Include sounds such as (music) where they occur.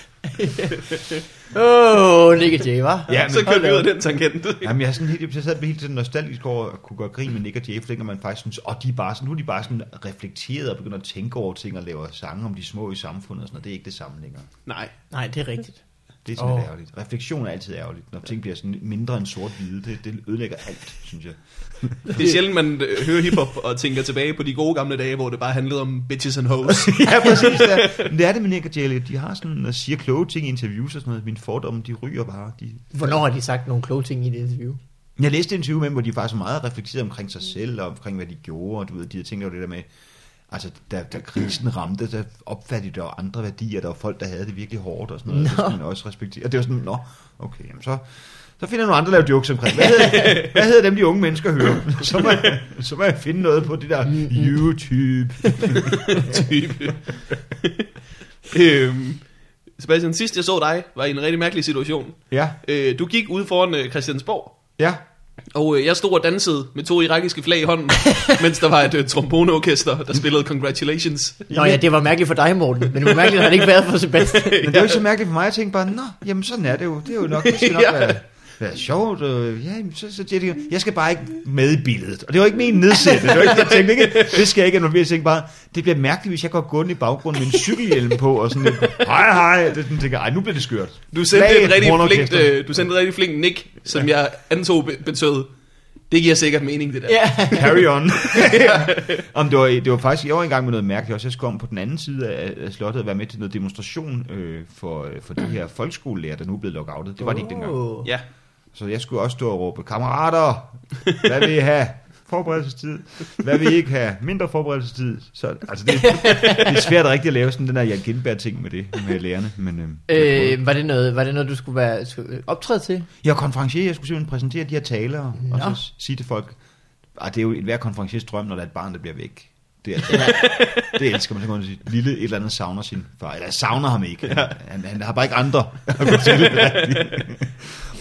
Åh, oh, Nick og Jay, hva'? Ja, så kører vi ud af den tangent. (laughs) Jamen, jeg, er sådan helt, jeg sad og blev helt sådan nostalgisk over at kunne gøre grin med Nick og Jay, for dengang man faktisk synes, åh, de er bare sådan, nu er de bare sådan reflekteret og begynder at tænke over ting og laver sange om de små i samfundet og sådan noget. Det er ikke det samme længere. Nej. Nej, det er rigtigt. Det er sådan Åh. oh. ærgerligt. Refleksion er altid ærgerligt. Når ting bliver sådan mindre end sort-hvide, det, det ødelægger alt, synes jeg. (laughs) Det er sjældent, man øh, hører hiphop og tænker tilbage på de gode gamle dage, hvor det bare handlede om bitches and hoes. ja, præcis. Det er, Men det, er det med Nick og Jay. De har sådan og siger kloge ting i interviews og sådan noget. Mine fordomme, de ryger bare. De, Hvornår har de sagt nogle kloge ting i det interview? Jeg læste et interview med dem, hvor de faktisk meget reflekterede omkring sig selv og omkring, hvad de gjorde, og du ved, de havde tænkt over det der med, altså, da, da krisen ramte, der opfattede der var andre værdier, der var folk, der havde det virkelig hårdt og sådan noget, no. det skal man også respektere. Og det var sådan, nå, okay, jamen så, så finder jeg nogle andre, der laver jokes omkring. Hvad hedder, hvad hedder dem, de unge mennesker hører? (laughs) Så må, jeg, så må jeg finde noget på det der YouTube. type. øhm, Sebastian, sidst jeg så dig, var i en rigtig mærkelig situation. Ja, Øh, du gik ude foran øh, Christiansborg, ja. og øh, jeg stod og dansede med to irakiske flag i hånden, mens der var et øh, tromboneorkester, der spillede Congratulations. Nå ja, det var mærkeligt for dig, Morten, men det var mærkeligt, at det ikke været for Sebastian. Men det er jo ikke så mærkeligt for mig at tænke bare, nå, jamen sådan er det jo. Det er jo (laughs) nok, det skal nok Ja. ja. være, være sjovt. Og, ja, jamen, så, så siger de, jeg skal bare ikke med i billedet. Og det var ikke min nedsætte. Det var ikke, jeg tænkte ikke, (laughs) det skal jeg ikke involvere. Jeg tænkte bare, det bliver mærkeligt, hvis jeg går gående i baggrunden med en cykelhjelm på, og sådan lidt, hej, hej. Det er sådan, tænker, jeg, ej, nu bliver det skørt. Du sendte, Flag, et rigtig flink, hornorkester. øh, du sendte et rigtig flink nick, som jeg antog be- betød, det giver sikkert mening, det der. Ja. (laughs) Carry (laughs) on. (laughs) Om det, var, det var faktisk, jeg var engang med noget mærkeligt også. Jeg skulle om på den anden side af, af slottet og være med til noget demonstration øh, for, for de her folkeskolelærer, der nu er blevet lockoutet. Det var det ikke dengang. Åh. ja. Så jeg skulle også stå og råbe, kammerater, hvad vil I have? (laughs) Forberedelsestid. Hvad vil I ikke have? Mindre forberedelsestid. Så, altså (laughs) det, det er svært rigtig at lave sådan den der Jan Gindberg-ting med det, med lærerne. Men, øhm, jeg, Øh, var, det noget, var det noget, du skulle være skulle optræde til? jeg er konferencier, jeg skulle simpelthen præsentere de her talere, Nå. og så sige til folk, at det er jo et hver konferenciers drøm, når der er et barn, der bliver væk. Det, er, (laughs) altså- det elsker man, så kan man sige, lille et eller andet savner sin far, eller savner ham ikke. Han, han, han har bare ikke andre. (laughs)